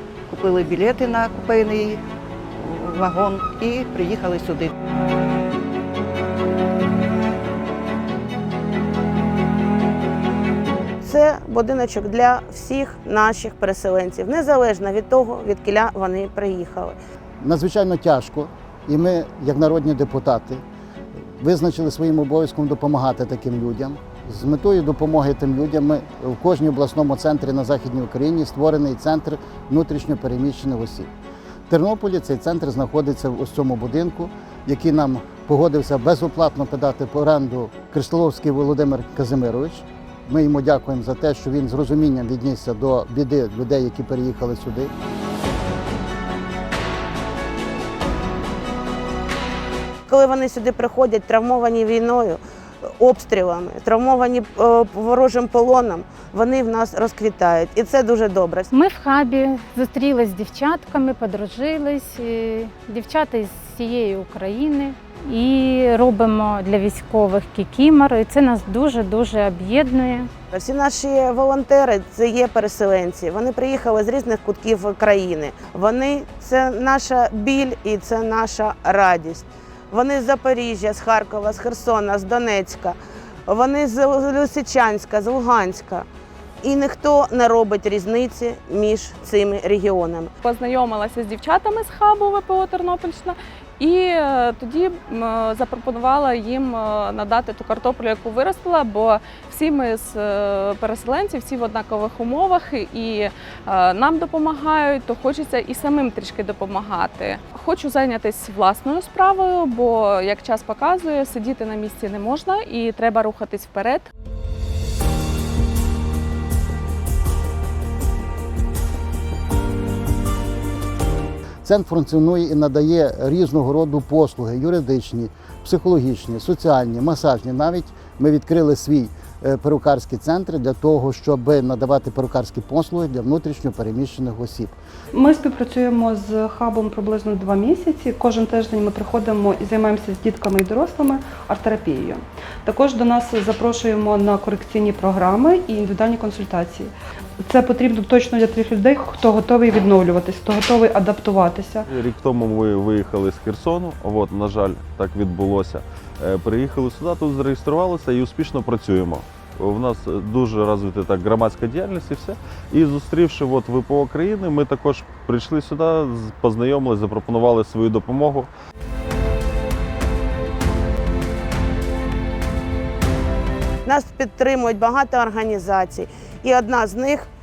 купили білети на купейний вагон і приїхали сюди. Це будиночок для всіх наших переселенців, незалежно від того, від кіля вони приїхали. Надзвичайно тяжко, і ми, як народні депутати, визначили своїм обов'язком допомагати таким людям. З метою допомоги тим людям ми в кожній обласному центрі на Західній Україні створений центр внутрішньо переміщених осіб. В Тернополі цей центр знаходиться в ось цьому будинку, який нам погодився безоплатно подати по оренду Кришталовський Володимир Казимирович. Ми йому дякуємо за те, що він з розумінням віднісся до біди людей, які переїхали сюди. Коли вони сюди приходять, травмовані війною, обстрілами, травмовані е, ворожим полоном, вони в нас розквітають. І це дуже добре. Ми в хабі зустрілись з дівчатками, подружились. Дівчата із всієї України і робимо для військових кікімор. І це нас дуже дуже об'єднує. Всі наші волонтери це є переселенці. Вони приїхали з різних кутків країни. Вони це наша біль і це наша радість. Вони з Запоріжжя, з Харкова, з Херсона, з Донецька. Вони з Лисичанська, з Луганська. І ніхто не робить різниці між цими регіонами. познайомилася з дівчатами з хабу ВПО Тернопільщина, і е, тоді е, запропонувала їм е, надати ту картоплю, яку виростила, бо всі ми з переселенців, всі в однакових умовах, і нам допомагають, то хочеться і самим трішки допомагати. Хочу зайнятися власною справою, бо як час показує, сидіти на місці не можна і треба рухатись вперед. Центр функціонує і надає різного роду послуги юридичні, психологічні, соціальні, масажні. Навіть ми відкрили свій е, перукарський центр для того, щоб надавати перукарські послуги для внутрішньо переміщених осіб. Ми співпрацюємо з хабом приблизно два місяці. Кожен тиждень ми приходимо і займаємося з дітками і дорослими арт-терапією. Також до нас запрошуємо на корекційні програми і індивідуальні консультації. Це потрібно точно для тих людей, хто готовий відновлюватись, хто готовий адаптуватися. Рік тому ми виїхали з Херсону. От, на жаль, так відбулося. Е, Приїхали сюди, тут зареєструвалися і успішно працюємо. У нас дуже розвита так громадська діяльність і все. І зустрівши от ВПО країни, ми також прийшли сюди, познайомилися, запропонували свою допомогу. Нас підтримують багато організацій, і одна з них,